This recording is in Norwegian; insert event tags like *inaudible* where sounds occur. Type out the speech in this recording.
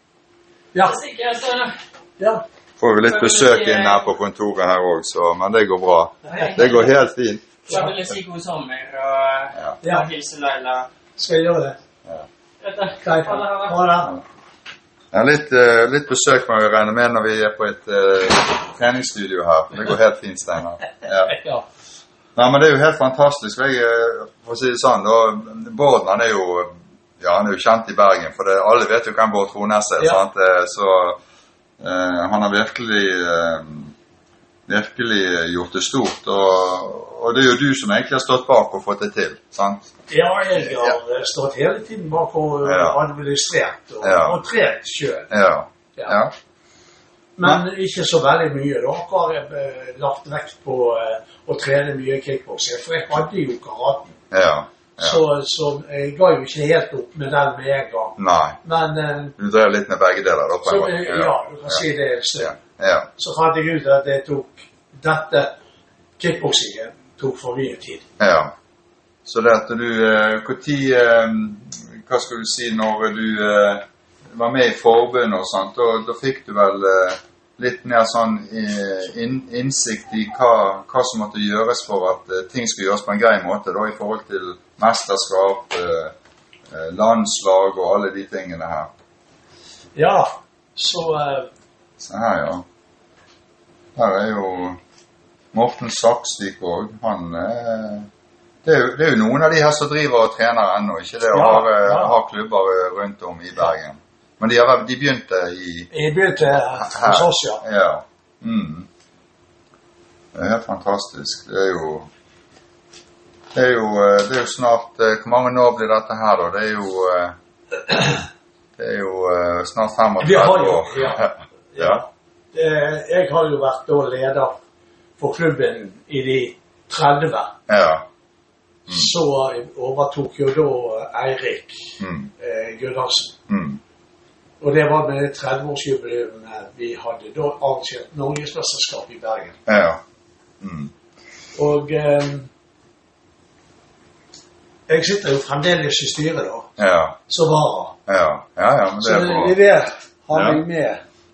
Ja. Hvis ikke, så ja. Får vi litt besøk inn her på kontoret her òg, så Men det går bra. Det går helt fint. Jeg ville si god sommer og, Ja. Ja. og hilse Laila. Skal jeg gjøre det? Vet du, Greit. ha det, ha det. Ha det. Ja, litt, eh, litt besøk må vi regne med når vi er på et eh, treningsstudio her. Det går helt fint, Steinar. Ja. Ja. Nei, men det er jo helt fantastisk. for Jeg, eh, for å si det sånn, da, Bård han er jo ja, han er jo kjent i Bergen, for det, alle vet jo hvem Bård Trones er. Ja. sant? Eh, Så eh, han har virkelig eh, virkelig gjort det stort. Og, og det er jo du som egentlig har stått bak og fått det til. sant? Ja, jeg har eh, stått hele tiden bak og eh, Ja. administrert og, Ja. og trent sjøl. Ja. Ja. ja. Men ikke så veldig mye. Da har jeg eh, lagt vekt på eh, å trene mye kickboksing. For jeg hadde jo karaten, ja. Ja. så, så jeg ga jo ikke helt opp med den med en gang. Nei. Men eh, Du drev litt med begge deler, da? på så, en eh, måte. ja, du kan si det en Ja. stund. ja. Så fant jeg ut at jeg tok dette kickboksingen tok for mye tid. ja. Så det at du eh, Når Hva skal du si når du eh, var med i forbundet og sånt, da, da fikk du vel eh, litt mer sånn eh, inn, innsikt i hva, hva som måtte gjøres for at eh, ting skulle gjøres på en grei måte, da i forhold til mesterskap, eh, eh, landslag og alle de tingene her. Ja, så eh, Se her, ja. Her er jo Morten Saksvik òg. Han eh, det er, jo, det er jo noen av de her som driver og trener ennå, ikke det? Og Ja, har, eh, ja. har klubber eh, rundt om i Bergen. Men de, har, vel- de begynte i jeg begynte hos her. oss, ja. Ja. Mm. Det er helt fantastisk. Det er jo det er jo, eh, det er jo snart eh, Hvor mange år blir dette her, da? Det er jo eh, Det er jo eh, snart Vi 35 har jo- år. ja. *laughs* ja. Eh, Jeg har jo vært da leder for klubben i de 30. ja. Så overtok jo da Eirik Mm. eh, Gunnarsen. Mm. Og det var med 30-årsjubileum eh, vi hadde da arrangert Norgesmesterskap i Bergen. Ja. Mm. Og eh, jeg sitter jo fremdeles i styret da, Ja, som vara. ja, ja, ja, men det Så er det, bra. det har Ja. jeg med.